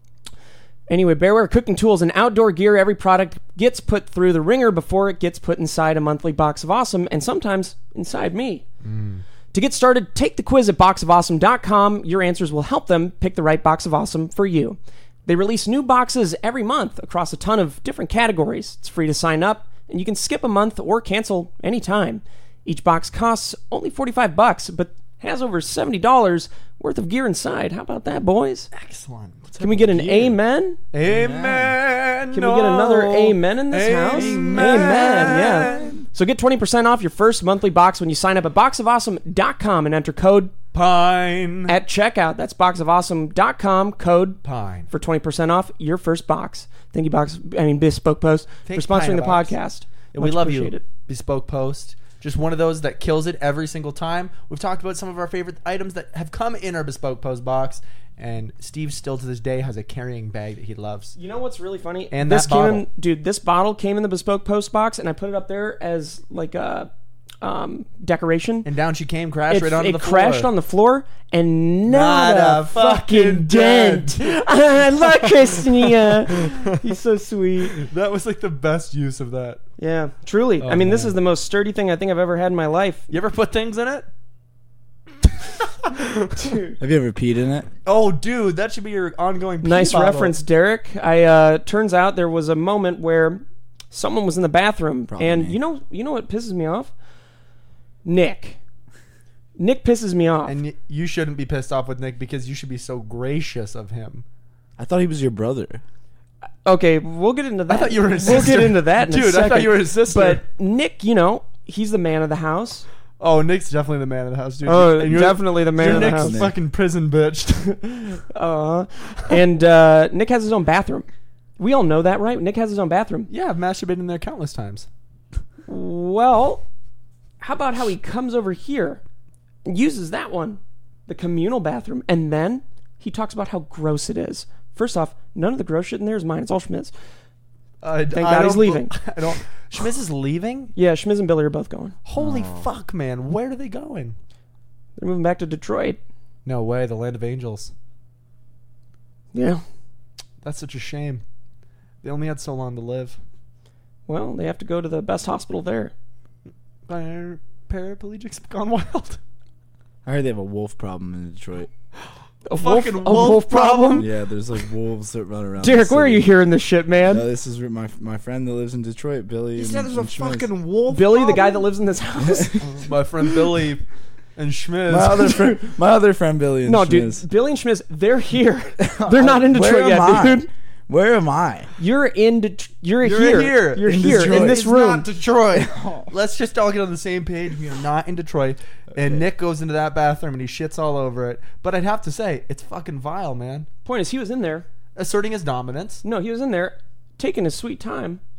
Anyway, Bearware cooking tools and outdoor gear. Every product gets put through the ringer before it gets put inside a monthly box of awesome, and sometimes inside me. To get started, take the quiz at boxofawesome.com. Your answers will help them pick the right box of awesome for you. They release new boxes every month across a ton of different categories. It's free to sign up, and you can skip a month or cancel anytime. Each box costs only 45 bucks, but has over $70 worth of gear inside. How about that, boys? Excellent. Can we get an amen? Amen. Can we get another amen in this house? Amen. Yeah. So get 20% off your first monthly box when you sign up at boxofawesome.com and enter code Pine. at checkout. That's boxofawesome.com code Pine. for 20% off your first box. Thank you, Box. I mean, Bespoke Post Thanks, for sponsoring the Pine-a-Box. podcast. Yeah, Much we love you. appreciated. Bespoke Post. Just one of those that kills it every single time. We've talked about some of our favorite items that have come in our Bespoke Post box, and Steve still to this day has a carrying bag that he loves. You know what's really funny? And this that came in, bottle. dude. This bottle came in the Bespoke Post box, and I put it up there as like a um, decoration. And down she came, crashed it, right onto it the floor. crashed on the floor and not, Not a, a fucking fucking dent. I love Christina. He's so sweet. That was like the best use of that. Yeah, truly. I mean, this Oh, man. is the most sturdy thing I think I've ever had in my life. You ever put things in it? Have you ever peed in it? Oh, dude, that should be your ongoing. pee Nice bottle. reference, Derek. I uh, turns out there was a moment where someone was in the bathroom, Probably and me. you know, you know what pisses me off? Nick. Nick pisses me off. And y- you shouldn't be pissed off with Nick because you should be so gracious of him. I thought he was your brother. Okay, we'll get into that. thought you were his We'll sister. get into that, in a Dude, I thought second. you were his sister. But Nick, you know, he's the man of the house. Oh, Nick's definitely the man of the house, dude. Oh, And you're- definitely the man you're of the Nick's house. fucking prison bitch. Uh, and uh, Nick has his own bathroom. We all know that, right? Nick has his own bathroom. yeah, I've masturbated in there countless times. Well, how about how he comes over here and uses that one, the communal bathroom, and then he talks about how gross it is. First off, none of the gross shit in there is mine. It's all Schmidt's. I, Thank God he's leaving. I don't. Schmitz is leaving. Yeah, Schmidt's and Billy are both going. Holy fuck, man! Where are they going? They're moving back to Detroit. No way, the land of angels. Yeah. That's such a shame. They only had so long to live. Well, they have to go to the best hospital there. Par- Paraplegics have gone wild. I heard they have a wolf problem in Detroit. A Fucking wolf problem? Yeah, there's like wolves that run around. Derek, the where are you city. hearing this shit, man? No, this is re- my my friend that lives in Detroit, Billy. He and- said there's a and Schmitz. fucking wolf. Billy, the guy that lives in this house. My friend Billy and Schmiz. My other friend, my other friend Billy. And no, Schmitz. dude, Billy and Schmiz, they're here. They're not in Where Detroit am yet, I? dude. Where am I? You're in. Det- you're, You're here. here. You're In here in Detroit. this It's room. not Detroit. Let's just all get on the same page. We are not in Detroit. And Nick goes into that bathroom and he shits all over it. But I'd have to say, it's fucking vile, man. Point is, he was in there. Asserting his dominance. No, he was in there taking his sweet time.